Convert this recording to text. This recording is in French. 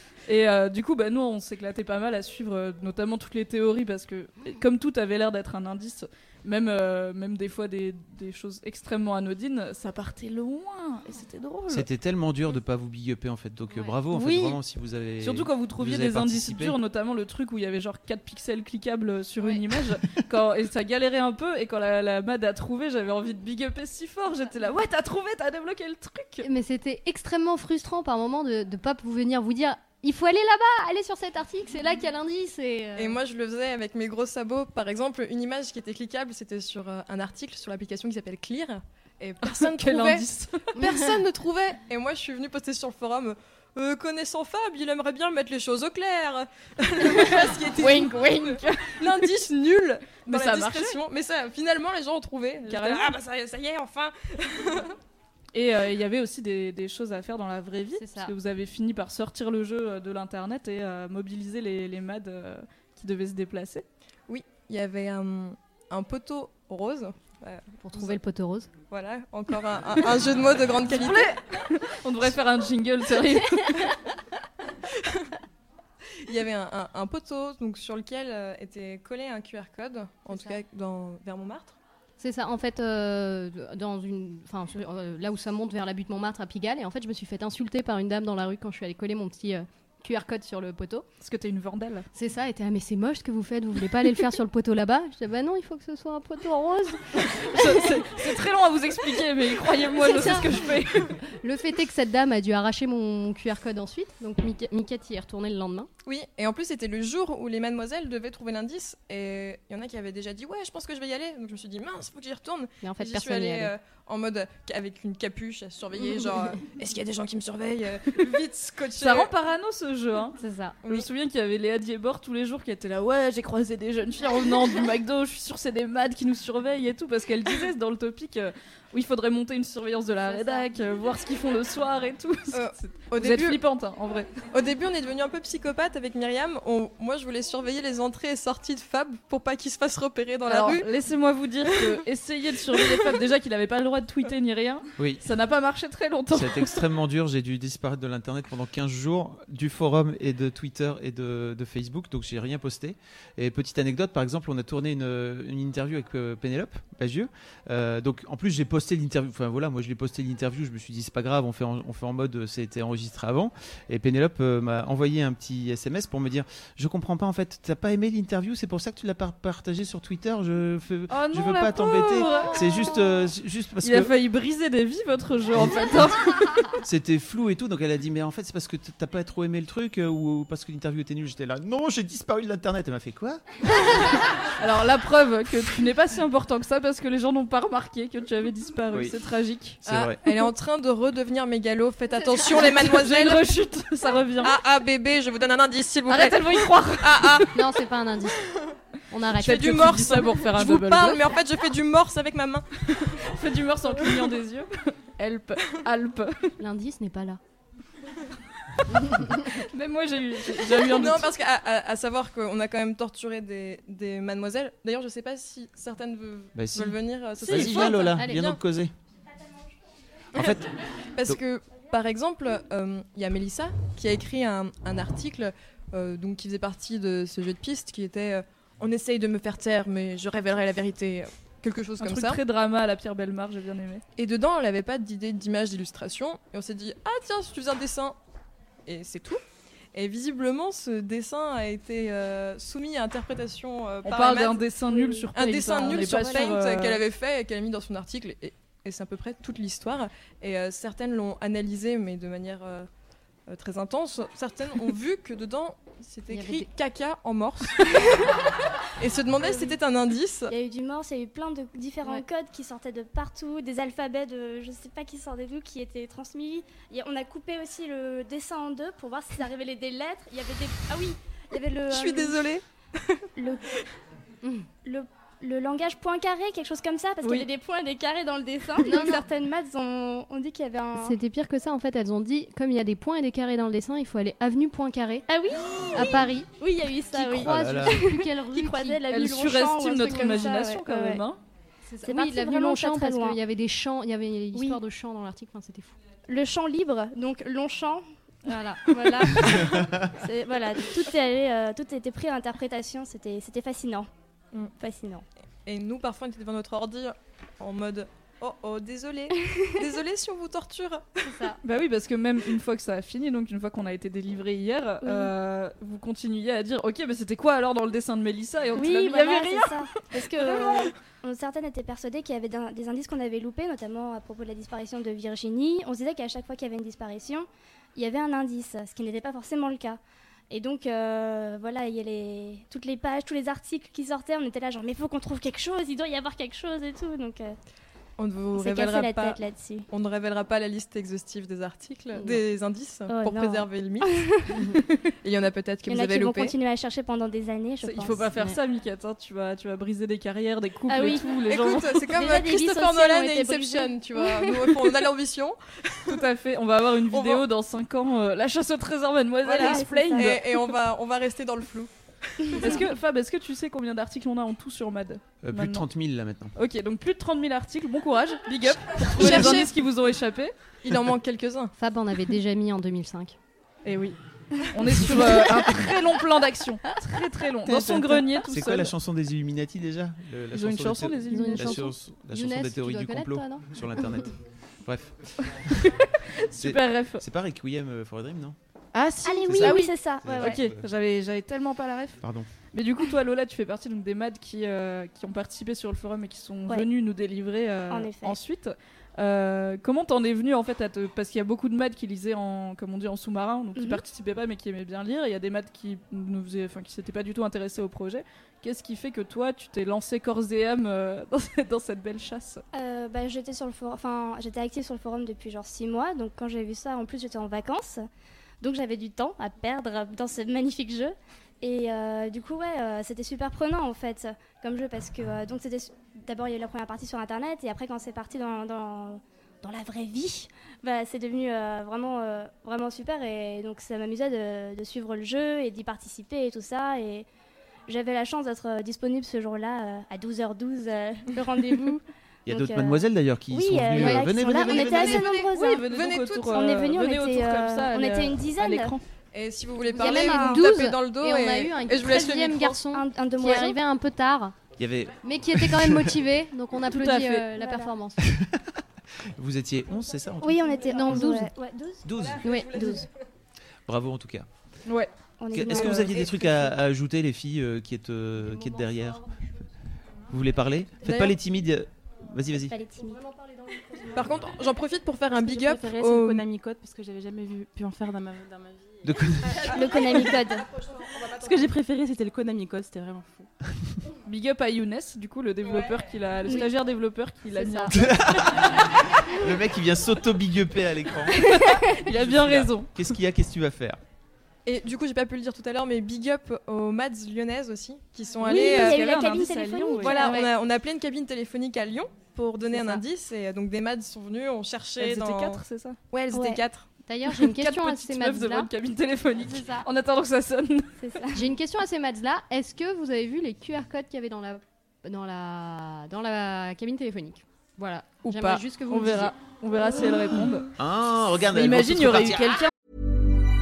Et euh, du coup, bah, nous, on s'éclatait pas mal à suivre euh, notamment toutes les théories parce que, comme tout avait l'air d'être un indice, même, euh, même des fois des, des choses extrêmement anodines, ça partait loin et c'était drôle. C'était tellement dur de pas vous big upper en fait. Donc euh, Ouais. bravo en Oui. fait vraiment si vous avez. Surtout quand vous trouviez vous avez des indices participé. durs, notamment le truc où il y avait genre 4 pixels cliquables sur Ouais. une image, quand, et ça galérait un peu. Et quand la, la MAD a trouvé, j'avais envie de big upper si fort. J'étais là, ouais, t'as trouvé, t'as débloqué le truc. Mais c'était extrêmement frustrant par moment de ne pas vous venir vous dire il faut aller là-bas, aller sur cet article, c'est là qu'il y a l'indice. Et, euh, Et moi, je le faisais avec mes gros sabots. Par exemple, une image qui était cliquable, c'était sur euh, un article sur l'application qui s'appelle Clear. Et personne, Quel trouvait. indice personne ne trouvait. Et moi, je suis venue poster sur le forum. euh, connaissant Fab, il aimerait bien mettre les choses au clair. Parce qu'il était Wink, wink l'indice nul Mais dans ça la a marché. discrétion. Mais ça, finalement, les gens ont trouvé. J'étais Carrément. là, Ah bah ça, ça y est, enfin. Et euh, il y avait aussi des, des choses à faire dans la vraie vie. C'est ça. Parce que vous avez fini par sortir le jeu euh, de l'internet et euh, mobiliser les, les MAD euh, qui devaient se déplacer. Oui, il y avait un, un poteau rose. euh, pour trouver le poteau rose. Voilà, encore un, un- un jeu de mots de grande qualité. On devrait faire un jingle, sérieux. Il y avait un, un- un poteau donc, sur lequel euh, était collé un QR code, en C'est tout ça. cas dans, vers Montmartre. C'est ça. En fait, euh, dans une, enfin, sur- euh, là où ça monte vers la butte Montmartre à Pigalle, et en fait, je me suis fait insulter par une dame dans la rue quand je suis allée coller mon petit euh, QR code sur le poteau. Parce que t'es une vandale. C'est ça. Elle était ah mais c'est moche ce que vous faites. Vous voulez pas aller le faire sur le poteau là-bas Je dis bah non, il faut que ce soit un poteau rose. Je- C'est c'est très long à vous expliquer, mais croyez-moi, je C'est sais ça. ce que je fais. Le fait est que cette dame a dû arracher mon QR code ensuite. Donc Mica- Miquette y est retournée le lendemain. Oui, et en plus c'était le jour où les mademoiselles devaient trouver l'indice, et il y en a qui avaient déjà dit ouais je pense que je vais y aller, donc je me suis dit mince faut que j'y retourne. Mais en fait, Et j'y suis personne n'y allée allait. euh, en mode euh, avec une capuche à surveiller, genre euh, est-ce qu'il y a des gens qui me surveillent, Euh, vite scotché. Ça rend parano ce ce jeu. hein. C'est ça. Je me souviens qu'il y avait Léa Diebor tous les jours qui était là. Ouais, j'ai croisé des jeunes filles en venant du McDo. Je suis sûre que c'est des mads qui nous surveillent et tout. Parce qu'elle disait dans le topic euh, où il faudrait monter une surveillance de la C'est rédac, euh, voir ce qu'ils font le soir et tout. Euh, Au Vous êtes début, flippante, hein, en vrai. au début, on est devenu un peu psychopathe avec Myriam. On- moi, je voulais surveiller les entrées et sorties de Fab pour pas qu'il se fasse repérer dans Alors, la rue. laissez-moi vous dire que essayer de surveiller Fab, déjà qu'il n'avait pas le droit de tweeter ni rien, Oui. ça n'a pas marché très longtemps. C'est extrêmement dur. J'ai dû disparaître de l'internet pendant 15 jours, du forum et de Twitter et de, de Facebook. Donc j'ai rien posté. Et petite anecdote, par exemple, on a tourné une, une interview avec euh, Pénélope Bagieux. Euh, donc en plus j'ai posté l'interview. Enfin voilà, moi je l'ai posté l'interview. Je me suis dit c'est pas grave, on fait en, on fait en mode euh, c'était enregistré avant. Et Pénélope euh, m'a envoyé un petit SMS pour me dire je comprends pas en fait, t'as pas aimé l'interview, c'est pour ça que tu l'as pas partagé sur Twitter. Je fais- Oh je non, veux la pas t'embêter. pauvre C'est juste euh, juste parce Il que a failli briser des vies, votre jeu, en fait. hein. c'était flou et tout, donc elle a dit mais en fait c'est parce que t'as pas trop aimé le truc euh, ou, ou parce que l'interview était nulle. J'étais là non j'ai disparu de l'internet. Elle m'a fait quoi Alors, la preuve que tu n'es pas si important que ça parce que les gens n'ont pas remarqué que tu avais disparu. Oui. C'est tragique. C'est Ah, vrai. Elle est en train de redevenir mégalo. Faites attention, les mademoiselles. Une rechute, ça revient. Ah ah bébé, je vous donne un indice s'il vous plaît. Arrête, elle va y croire. Ah ah, Non, c'est pas un indice. On arrête. je fais du morse. ça pour faire un Je vous double parle, mais en fait, je fais du morse avec ma main. bluff. Fais du morse en clignant des yeux. Help, Alp. L'indice n'est pas là. Même moi, j'ai eu, j'ai- j'ai eu un doute. Non, parce qu'à à, à savoir qu'on a quand même torturé des, des mademoiselles. D'ailleurs, je sais pas si certaines veulent, Bah, si. veulent venir. euh, ce soir. Vas-y viens Lola, Allez, viens viens. donc causer. En fait Parce que, par exemple, euh, il y a Mélissa qui a écrit un, un article euh, donc, qui faisait partie de ce jeu de piste qui était euh, On essaye de me faire taire, mais je révélerai la vérité. Quelque chose Un comme truc ça. très drama à la Pierre Bellemare, j'ai bien aimé. Et dedans, elle n'avait pas d'idée d'image, d'illustration. Et on s'est dit Ah, tiens, si tu faisais un dessin. Et c'est tout. Et visiblement, ce dessin a été euh, soumis à interprétation euh, On par parle Ahmed. d'un dessin nul sur un Paint, dessin hein, on nul n'est sur pas Paint euh, qu'elle avait fait et qu'elle a mis dans son article. Et, et c'est à peu près toute l'histoire. Et euh, certaines l'ont analysé, mais de manière euh, euh, très intense. Certaines ont vu que dedans, c'était Il y avait écrit des- caca en morse. et se demandaient si c'était un indice. Il y a eu du morse, il y a eu plein de différents codes qui sortaient de partout, des alphabets de je sais pas qui sortaient d'où qui étaient transmis. Il y a- on a coupé aussi le dessin en deux pour voir si ça révélait des lettres. Il y avait des. Ah oui Il y avait le. Je suis euh, désolée. Le, le, le langage point carré, quelque chose comme ça, parce Oui. qu'il y avait des points et des carrés dans le dessin. Non, Donc non. certaines maths ont, ont dit qu'il y avait un. C'était pire que ça en fait. Elles ont dit comme il y a des points et des carrés dans le dessin, il faut aller avenue Point Carré Ah oui à Paris. Oui, il y a eu ça, qui oui. croise, Ah là je là. sais plus quelle rue. Qui croisait la Elle ville Longchamp ou un surestime truc notre comme ça, imagination ouais, quand ouais. même. hein. C'est Oui, parti l'avenue vraiment Longchamp pas très parce loin. qu'il y avait des champs, il y avait l'histoire l'histoire de champs dans l'article. c'était fou. Le champ libre, donc Longchamp. Voilà. Voilà. C'est- voilà, tout est allé, euh, tout était pris à interprétation, c'était c'était fascinant. Mm. Fascinant. Et nous, parfois, on était devant notre ordi en mode Oh oh, désolée. désolée si on vous torture. Bah oui, parce que même une fois que ça a fini, donc une fois qu'on a été délivré hier, Oui. euh, vous continuiez à dire Ok, mais c'était quoi alors dans le dessin de Mélissa Et on était là, Oui, mais voilà, il y avait rien c'est ça. Parce que euh, on- certaines étaient persuadées qu'il y avait d'un- des indices qu'on avait loupés, notamment à propos de la disparition de Virginie. On se disait qu'à chaque fois qu'il y avait une disparition, il y avait un indice, ce qui n'était pas forcément le cas. Et donc, euh, voilà, il y a les, toutes les pages, tous les articles qui sortaient, on était là genre, mais faut qu'on trouve quelque chose, il doit y avoir quelque chose et tout. Donc, euh, On ne vous on s'est cassé révélera la pas. tête là-dessus. On ne révélera pas la liste exhaustive des articles, Non. des indices, Oh pour non. préserver le mythe. Il y en a peut-être que Il y vous en a avez qui vont loupé. continuer à chercher pendant des années, je C'est- pense. Il faut pas faire mais- ça, Miquette. hein, Tu, vas, tu vas briser des carrières, des couples Ah et oui. tout. Les gens vont Écoute, c'est comme Déjà, euh, des listes Christopher sociales Nolan ont et été Inception, tu vois. Nous, on a l'ambition tout à fait. On va avoir une On vidéo va- dans 5 ans euh, La chasse au trésor, mademoiselle Voilà, Explained. et, et on, va, on va rester dans le flou. Est-ce que, Fab, est-ce que tu sais combien d'articles on a en tout sur MAD euh, plus de Maintenant. 30 000 là maintenant. Ok, donc plus de 30 000 articles. Bon courage, big up. pour trouver les Cherchez. indices qui vous ont échappé. Il en manque quelques-uns. Eh Fab en avait déjà mis en 2005. Et oui. On est sur euh, un très long plan d'action. Très très long. Dans son grenier, tout C'est quoi seul. la chanson des Illuminati déjà Le- la Ils ont une chanson thé- des Ils ont une la chanson. chanson- la chanson des théories du complot sur l'internet. Bref. C'est- Super ref. C'est pas Requiem euh, for a Dream non Ah si. Allez, C'est oui, ça. oui, c'est ça. C'est ouais, ça. ouais. Ok, j'avais j'avais tellement pas la ref. Pardon. Mais du coup, toi, Lola, tu fais partie donc, des MAD qui, euh, qui ont participé sur le forum et qui sont Ouais. venus nous délivrer euh, En effet. ensuite. Euh, comment t'en es venu en fait à te... Parce qu'il y a beaucoup de MAD qui lisaient en, comme on dit, en sous-marin, donc qui Mhm. participaient pas mais qui aimaient bien lire. Il y a des MAD qui ne faisaient... enfin, qui s'étaient pas du tout intéressés au projet. Qu'est-ce qui fait que toi, tu t'es lancé corps et âme euh, dans, cette, dans cette belle chasse Euh, bah, j'étais sur le forum, enfin j'étais active sur le forum depuis genre 6 mois, donc quand j'ai vu ça, en plus j'étais en vacances, Donc j'avais du temps à perdre dans ce magnifique jeu. Et euh, du coup, ouais, euh, c'était super prenant en fait comme jeu parce que euh, donc c'était su- d'abord il y a eu la première partie sur internet et après quand c'est parti dans, dans, dans la vraie vie, bah, c'est devenu euh, vraiment euh, vraiment super et donc ça m'amusait de, de suivre le jeu et d'y participer et tout ça et j'avais la chance d'être euh, disponible ce jour-là euh, à 12h12 euh, le rendez-vous. Il y a Donc, d'autres euh, mademoiselles d'ailleurs qui oui, sont euh, venues. voilà, euh, qui venez, sont là. venez, venez, on était assez nombreuses. hein. Oui, venez, donc autour, euh, euh, on est venus, on venez était, autour comme euh, ça, à on l'é- était une dizaine. à l'écran. Et si vous voulez Il y a parler, même vous un me 12 tapez dans le dos. et on a eu un et je vous laisse le 13e micro. garçon Un- un de qui moins. est arrivé un peu tard, Il y avait... mais qui était quand même motivé, donc on applaudit fait. euh, la Voilà. performance. Vous étiez 11, c'est ça en tout Oui, on était Non, onze, 12. ouais. Ouais, 12. 12. Oui, 12. Bravo en tout cas. Ouais. On est Que- venus, Est-ce que vous euh, aviez des trucs à, à ajouter, les filles euh, qui êtes, euh, qui êtes derrière Vous voulez parler Faites pas D'ailleurs- les timides. euh, Vas-y, vas-y. pas les timides. Par contre, j'en profite pour faire un big Je up. préférais, c'est au- le Konami Code parce que j'avais jamais vu, pu en faire dans ma, dans ma vie. De quoi- Le Konami Code. Ce que j'ai préféré, c'était le Konami Code, c'était vraiment fou. Big up à Younes, du coup, le développeur qu'il a, le stagiaire développeur qui l'a C'est mis ça. en place. Le mec, il vient s'auto-big-upper à l'écran. Il a Je bien suis là. raison. Qu'est-ce qu'il y a Qu'est-ce que tu vas faire Et du coup, j'ai pas pu le dire tout à l'heure, mais big up aux Mads lyonnaises aussi, qui sont Oui, il allées. y a euh, eu qu'elle a la un cabine indice à Lyon, téléphonique. ouais. Voilà, Ouais. on, a, on a appelé une cabine téléphonique à Lyon pour donner C'est un ça. indice. Et euh, donc des Mads sont venues, on cherchait. Elles étaient dans- quatre, c'est ça Ouais, elles Ouais. étaient quatre. D'ailleurs, j'ai une question Quatre à petites ces meufs devant maths-là. une cabine téléphonique. C'est ça. En attendant que ça sonne. C'est ça. J'ai une question à ces maths-là. Est-ce que vous avez vu les QR codes qu'il y avait dans la, dans la, dans la cabine téléphonique Voilà. Ou J'aimerais pas. juste que vous On me disiez. verra. On verra si elles répondent. Ah, regarde. Mais elle imagine, montre il y aurait son eu parti. quelqu'un.